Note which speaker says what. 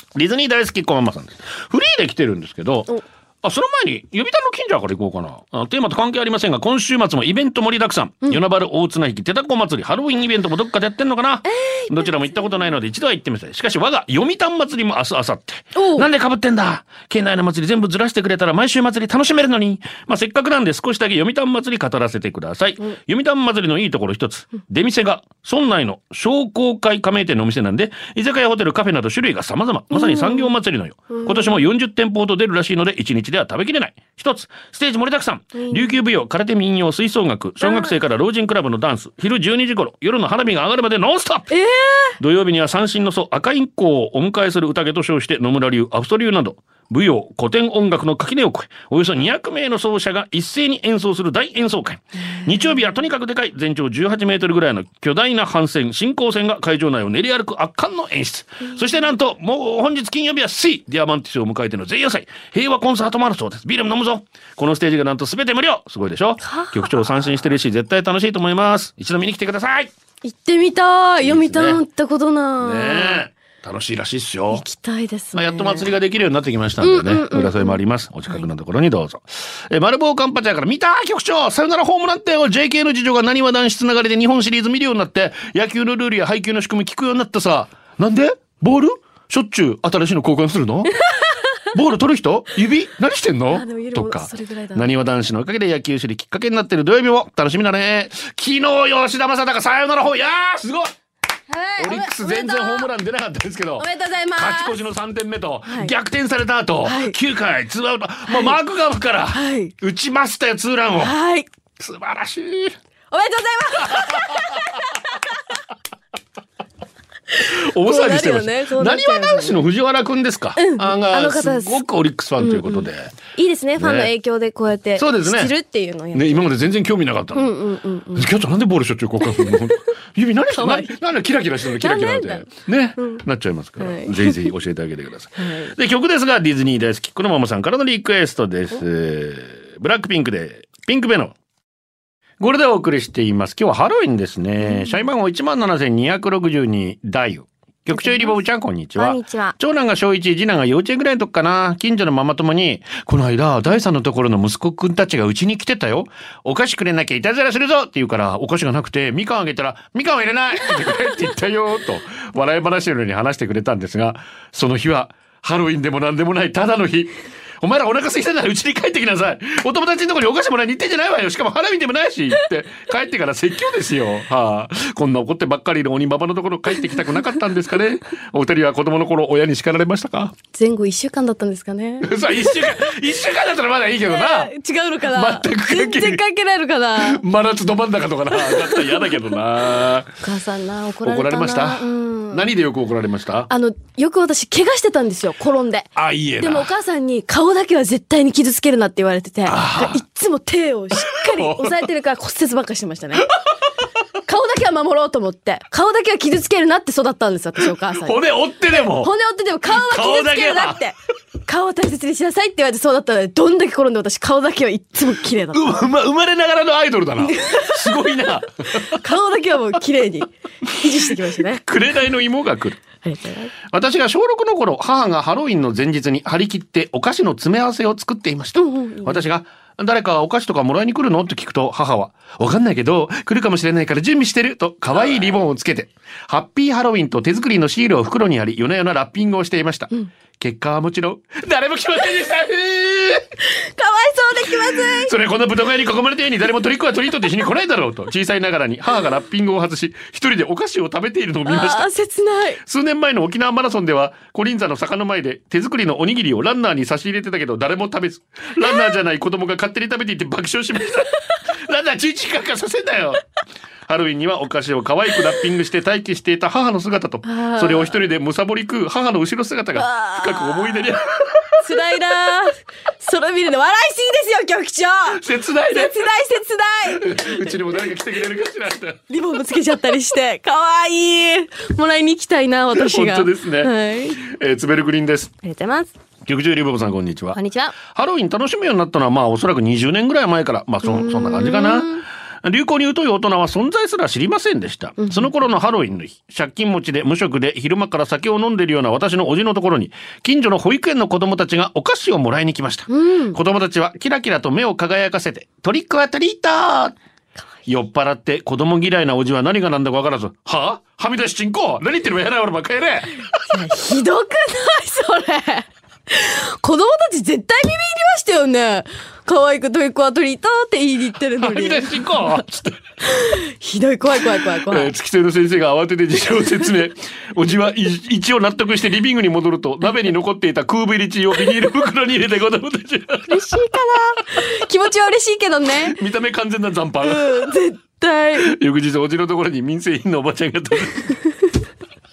Speaker 1: ディズニー大好きこままさんです。フリーで来てるんですけど
Speaker 2: お、
Speaker 1: あその前に、呼びたの近所から行こうかなあ。テーマと関係ありませんが、今週末もイベント盛りだくさん。与那原大綱引き、手だこ祭り、ハロウィンイベントもどっかでやってんのかな、どちらも行ったことないので一度は行ってみたい。しかし我が読谷祭りも明日、明後
Speaker 2: お
Speaker 1: 日。
Speaker 2: う
Speaker 1: なんで被ってんだ県内の祭り全部ずらしてくれたら毎週祭り楽しめるのに。まあ、せっかくなんで少しだけ読谷祭り語らせてください。読谷祭りのいいところ一つ。出店が、村内の商工会加盟店のお店なんで、居酒屋、ホテル、カフェなど種類が様々。まさに産業祭りのよ。今年も40店舗ほど出るらしいので、1日では食べきれない。一つ、ステージ盛りだくさん。琉球舞踊、空手民謡、吹奏楽、小学生から老人クラブのダンス、昼12時頃、夜の花火が上がるまでノンストップ土曜日には三振の祖赤インコをお迎えする宴と称して野村流アフト流など舞踊古典音楽の垣根を越えおよそ200名の奏者が一斉に演奏する大演奏会日曜日はとにかくでかい全長18メートルぐらいの巨大な帆船新光船が会場内を練り歩く圧巻の演出そしてなんともう本日金曜日は C ディアマンティスを迎えての前夜祭平和コンサートもあるそうですビールも飲むぞこのステージがなんと全て無料すごいでしょ局長三振してるし絶対楽しいと思います一度見に来てくださいね
Speaker 2: 行ってみたい。読み
Speaker 1: いいですね
Speaker 2: たんってことない。
Speaker 1: え楽しいらしいっすよ
Speaker 2: 行きたいです
Speaker 1: まあ、
Speaker 2: ね。
Speaker 1: やっと祭りができるようになってきましたんでね、浦添もあります。お近くのところにどうぞ。えー、丸棒カンパチャーから、見た局長さよならホームラン店を JK の事情が何は男子つながりで日本シリーズ見るようになって、野球のルールや配球の仕組み聞くようになったさ。なんでボールしょっちゅう新しいの交換する のボール取る人指何してんの
Speaker 2: あでもゆる
Speaker 1: とか
Speaker 2: それぐらいだな
Speaker 1: なにわ男子のおかげで野球知りきっかけになってる土曜日も楽しみだね昨日吉田正尚さよならホーいやーすごい
Speaker 2: はい。
Speaker 1: オリックス全然ホームラン出なかったですけど
Speaker 2: おめでとうございます。
Speaker 1: 勝ち越しの3点目と
Speaker 2: はい
Speaker 1: 逆転された後、
Speaker 2: はい
Speaker 1: 9回ツーアウト、もうマークガフから
Speaker 2: はい
Speaker 1: 打ちましたよツーランを、
Speaker 2: はい。
Speaker 1: 素晴らしい
Speaker 2: おめでとうございます。
Speaker 1: 大騒ぎしてま
Speaker 2: そうなるよね
Speaker 1: し
Speaker 2: そ
Speaker 1: た
Speaker 2: うなっ
Speaker 1: 何
Speaker 2: ちゃう
Speaker 1: は
Speaker 2: よね
Speaker 1: 男子の藤原くんですか、あ
Speaker 2: あの
Speaker 1: が
Speaker 2: 方ですす
Speaker 1: ごくオリックスファンということで、
Speaker 2: いいですね。ファンの影響でこうやって。
Speaker 1: そうですね
Speaker 2: 知るっていうのをやっ
Speaker 1: ね、今まで全然興味なかったの、
Speaker 2: うんうんうん。
Speaker 1: キャッチャーなんでボールしょっちゅう交換するの指 何して
Speaker 2: かわいい
Speaker 1: 何何キラキラしてるのキラキラって
Speaker 2: なん
Speaker 1: ね、なっちゃいますから、
Speaker 2: はい
Speaker 1: ぜひぜひ教えてあげてください、で曲ですがディズニー大好きこのママさんからのリクエストですブラックピンクでピンクベノムこれでお送りしています今日はハロウィンですね、シャイマンを17,262大夫局長入りボブちゃんこんにちは
Speaker 2: こんにちは
Speaker 1: 長男が小一次男が幼稚園ぐらいの時かな近所のママ友に「この間第三のところの息子くんたちがうちに来てたよお菓子くれなきゃいたずらするぞ」って言うからお菓子がなくてみかんあげたら「みかんはいれない!」って言ったよと笑い話のように話してくれたんですがその日はハロウィンでもなんでもないただの日。お前らお腹空いたならうちに帰ってきなさい。お友達のところにお菓子もらいに行ってんじゃないわよ。しかもハロウィンでもないし。って帰ってから説教ですよ。はあ、こんな怒ってばっかりの鬼ババのところ帰ってきたくなかったんですかね。お二人は子供の頃親に叱られましたか
Speaker 2: 前後一週間だったんですかね。
Speaker 1: さあ一週間、一週間だったらまだいいけどな。
Speaker 2: 違うのかな
Speaker 1: 全く関係ない
Speaker 2: 全然関係ないのかな
Speaker 1: 真夏ど真ん中とかな。だったら嫌だけどな。
Speaker 2: お母さんな、怒られ
Speaker 1: 怒
Speaker 2: た
Speaker 1: ら
Speaker 2: な。
Speaker 1: れました、
Speaker 2: うん。
Speaker 1: 何でよく怒られました
Speaker 2: あの、よく私、怪我してたんですよ、転んで。
Speaker 1: あ、いいえな。
Speaker 2: でもお母さんに顔だけは絶対に傷つけるなって言われてて、いっつも手をしっか り押さえてるから骨折ばっかしてましたね。顔だけは守ろうと思って、顔だけは傷つけるなって育ったんですよ、私お母さんに。
Speaker 1: 骨折ってで も。
Speaker 2: 骨折ってでも顔は傷つけるなって。顔を大切にしなさいって言われてそうだったので、どんだけ転んでも私顔だけはいっつも綺麗だっ
Speaker 1: うま生まれながらのアイドルだな。すごいな。
Speaker 2: た。顔だけはもう綺麗に維持してきましたね。
Speaker 1: 紅の芋が来る。
Speaker 2: ありがとうございます。
Speaker 1: 私が小6の頃、母がハロウィンの前日に張り切ってお菓子の詰め合わせを作っていました。私が、誰かお菓子とかもらいに来るのと聞くと、母は、わかんないけど、来るかもしれないから準備してると、可愛いリボンをつけて、ハッピーハロウィンと手作りのシールを袋に貼り、夜な夜なラッピングをしていました。結果はもちろん、誰も来ませんでした
Speaker 2: かわいそうで気まずい
Speaker 1: それこの豚小屋に囲まれたように誰もトリックはトリートって日に来ないだろうと小さいながらに母がラッピングを外し一人でお菓子を食べているのを見ました
Speaker 2: あー切ない
Speaker 1: 数年前の沖縄マラソンでは、コリンザの坂の前で手作りのおにぎりをランナーに差し入れてたけど、誰も食べず、ランナーじゃない子供が勝手に食べていて爆笑しました。ランナー11時間かさせんなよ。ハロウィンにはお菓子を可愛くラッピングして待機していた母の姿と
Speaker 2: あー、
Speaker 1: それを一人でむさぼり食う母の後ろ姿が
Speaker 2: あー
Speaker 1: 深く思い出に、
Speaker 2: 辛いなーそれ見るの笑いすぎですよ局長
Speaker 1: 切ないね。
Speaker 2: 切ない切ないう
Speaker 1: ちにも誰か来てくれるかしら。
Speaker 2: リボンもつけちゃったりしてかわいいもらいに行きたいな私が
Speaker 1: 本当ですね
Speaker 2: はいありが
Speaker 1: えー、つべるグリーンです。
Speaker 2: とうございます
Speaker 1: 局長リボブさん、こんにちは
Speaker 2: こん。にちは
Speaker 1: ハロウィン楽しむようになったのはまあおそらく20年ぐらい前からまあそそんな感じかな。流行に疎い大人は存在すら知りませんでした。その頃のハロウィンの日、借金持ちで無職で昼間から酒を飲んでいるような私のおじのところに、近所の保育園の子供たちがお菓子をもらいに来ました。子供たちはキラキラと目を輝かせて、トリックはトリートー酔っ払って子供嫌いなおじは何が何だか分からず、はぁ、はみ出しチンコ何言ってるのやら俺ばっかやれ
Speaker 2: ひどくない それ子供たち絶対ビビりましたよね可愛くトイコアトリートって言いに行ってるの
Speaker 1: はみ
Speaker 2: に
Speaker 1: 出しチン コつって。
Speaker 2: ひどい怖い怖い怖い怖
Speaker 1: えー
Speaker 2: い
Speaker 1: 月星の先生が慌てて事情を説 明。おじはい一応納得してリビングに戻ると、鍋に残っていた空ぶ入りチーをビニール袋に入れて子供たちが
Speaker 2: 嬉しいかな気持ちは嬉しいけどね
Speaker 1: 見た目完全な残飯。
Speaker 2: うん絶対
Speaker 1: 翌日、おじのところに民生委員のおばちゃんが飛び